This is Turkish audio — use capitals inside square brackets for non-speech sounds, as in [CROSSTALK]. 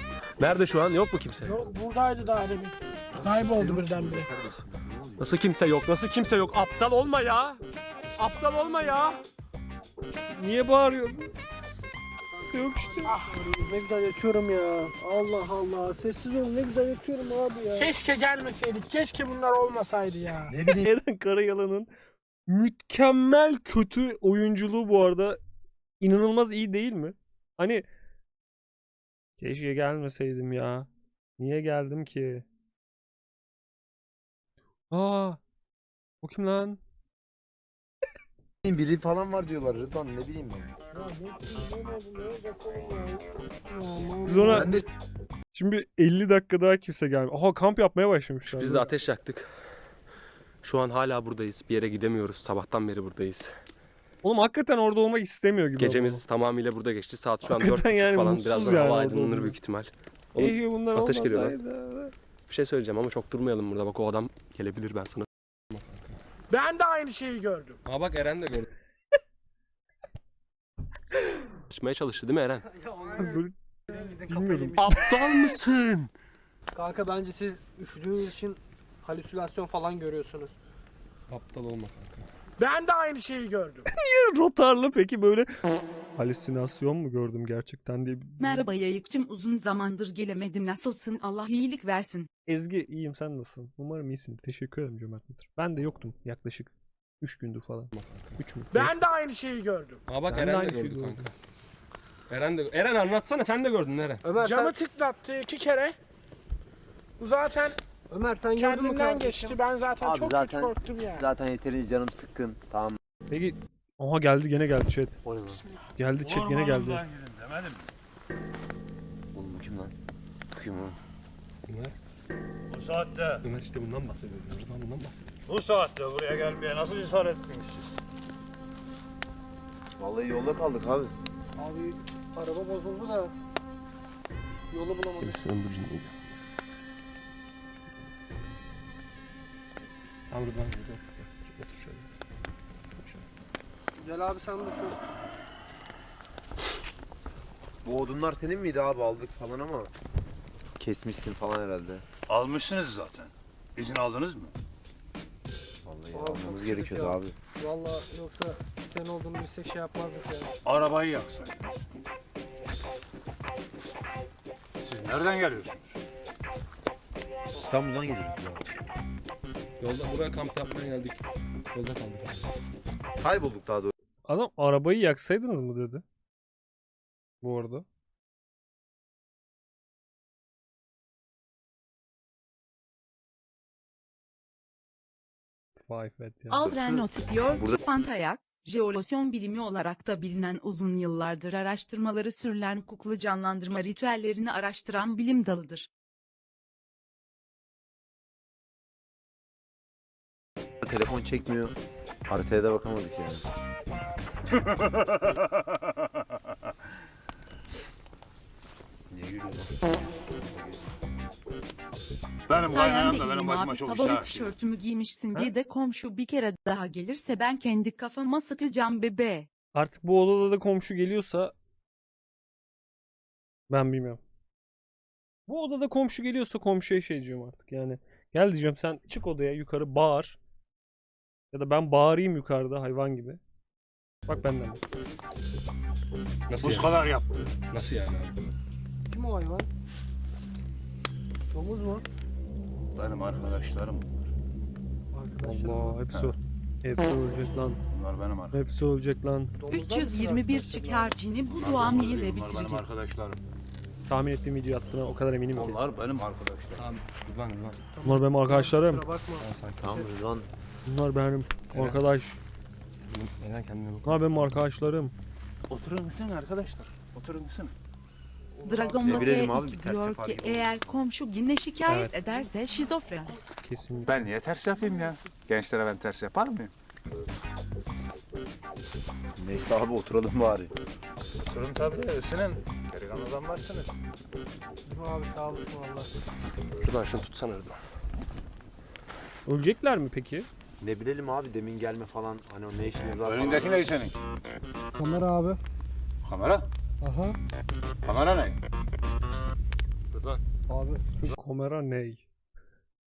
Nerede şu an? Yok mu kimse? Yok buradaydı daha demin. Kayboldu birdenbire. Nasıl kimse yok? Nasıl kimse yok? Aptal olma ya. Aptal olma ya. Niye bağırıyorsun? Yok işte. Ne güzel yatıyorum ya. Allah Allah. Sessiz ol ne güzel yatıyorum abi ya. Keşke gelmeseydik. Keşke bunlar olmasaydı ya. [LAUGHS] Eren Karayalan'ın mükemmel kötü oyunculuğu bu arada inanılmaz iyi değil mi? Hani keşke gelmeseydim ya. Niye geldim ki? Aa, o kim lan? Biri falan var diyorlar Rıdvan ne bileyim ben. Biz ona Ben de şimdi 50 dakika daha kimse gelmiyor. Aha kamp yapmaya başlamışlar. Biz de ateş yaktık. Şu an hala buradayız. Bir yere gidemiyoruz. Sabahtan beri buradayız. Oğlum hakikaten orada olmak istemiyor gibi. Gecemiz tamamıyla burada geçti. Saat şu an Hakikaten 4.30 yani falan. mutsuz Birazdan yani hava orada aydınlanır olunca. büyük ihtimal. ama. Oğlum, Keşke bunlar ateş geliyor lan. olmasaydı. bir şey söyleyeceğim ama çok durmayalım burada. Bak o adam gelebilir ben sana. Ben de aynı şeyi gördüm. Aa bak Eren de gördü. Açmaya çalıştı değil mi Eren? [LAUGHS] Bilmiyorum. Aptal mısın? Kanka bence siz üşüdüğünüz için halüsinasyon falan görüyorsunuz. Aptal olma kanka. Ben de aynı şeyi gördüm. [LAUGHS] Rotarlı peki böyle halüsinasyon mu gördüm gerçekten diye. Merhaba yayıkçım uzun zamandır gelemedim nasılsın Allah iyilik versin. Ezgi iyiyim sen nasılsın? Umarım iyisin. Teşekkür ederim cömert müdür. Ben de yoktum yaklaşık 3 gündür falan. 3 mü? Ben de aynı şeyi gördüm. Aa bak Ben de Eren de aynı şeyi gördü gördüm. kanka. Eren de Eren anlatsana sen de gördün Eren. Ömer Camı sen, tıklattı iki kere. Bu zaten Ömer sen gördün mü kendinden kardeşim? geçti. Ben zaten Abi çok zaten- kötü korktum yani. zaten yeterince canım sıkkın. Tamam. Peki Aha geldi gene geldi chat. O? Geldi chat gene geldi. Ormanımdan gidin demedim. Oğlum bu kim lan? Bu kim lan? Ömer, Bu saatte, Ömer işte bundan bahsediyoruz. Rıdvan bundan bahsediyor. bu saatte buraya gelmeye nasıl ısrar ettiniz siz? Vallahi yolda kaldık abi. Abi araba bozuldu da yolu bulamadık. Sen bu cinliydi. Tamam Rıdvan burada. Otur şöyle. Gel abi sen nasıl? Bu odunlar senin miydi abi aldık falan ama kesmişsin falan herhalde. Almışsınız zaten. İzin aldınız mı? Vallahi Abi almamız gerekiyordu ya. abi. Valla yoksa sen olduğunu bilsek şey yapmazdık ya. Arabayı yaksaydınız. Siz nereden geliyorsunuz? İstanbul'dan geliyoruz bu arada. Yolda buraya kamp yapmaya geldik. Yolda kaldık. Kaybolduk daha doğrusu. Adam arabayı yaksaydınız mı dedi. Bu arada. Five et ya. Aldren not ediyor Burada- ki Fantayak, jeolosyon bilimi olarak da bilinen uzun yıllardır araştırmaları sürülen kuklu canlandırma ritüellerini araştıran bilim dalıdır. Telefon çekmiyor. Haritaya da bakamadık yani. [LAUGHS] Niye gülüyorsun? Benim kaynanam da benim başıma çok iş favori açıyor. tişörtümü giymişsin bir de komşu bir kere daha gelirse ben kendi kafama sıkacağım bebe. Artık bu odada da komşu geliyorsa ben bilmiyorum. Bu odada komşu geliyorsa komşuya şey diyeceğim artık yani. Gel diyeceğim sen çık odaya yukarı bağır. Ya da ben bağırayım yukarıda hayvan gibi. Bak benden. Nasıl Buz yani? kadar yaptı. Nasıl yani abi? Kim o hayvan? Domuz mu? Benim arkadaşlarım. Arkadaşlar. Allah hepsi o. Hepsi ölecek lan. Bunlar benim arkadaşlarım. Hepsi ölecek lan. Domuzlar mısın 321 arkadaşlar? çıkarcini bu duamı ve Bunlar benim arkadaşlarım. Tahmin ettiğim video attığına o kadar eminim ki. Onlar benim arkadaşlarım. Tamam Rıdvan Rıdvan. Bunlar benim arkadaşlarım. Kusura bakma. Tamam Rıdvan. Bunlar benim Evet. arkadaş. Neden kendine bak? Bunlar benim arkadaşlarım. Oturun gitsin arkadaşlar. Oturun gitsin. Dragon Bize Ball bilelim abi, bir E2 ters diyor yapar ki gibi. eğer komşu yine şikayet Evet. ederse şizofren. Kesin. Ben niye ters yapayım ya? Gençlere ben ters yapar mıyım? Neyse abi oturalım bari. Oturun tabii ısının. Delikanlı adamlarsınız. Bu abi sağ olasın valla. Rıdvan şunu tutsana Rıdvan. Ölecekler mi peki? Ne bilelim abi demin gelme falan hani o ne işiniz var Önündeki ne senin? Kamera abi. Kamera? Aha. Kamera ne? Abi. Kamera ney?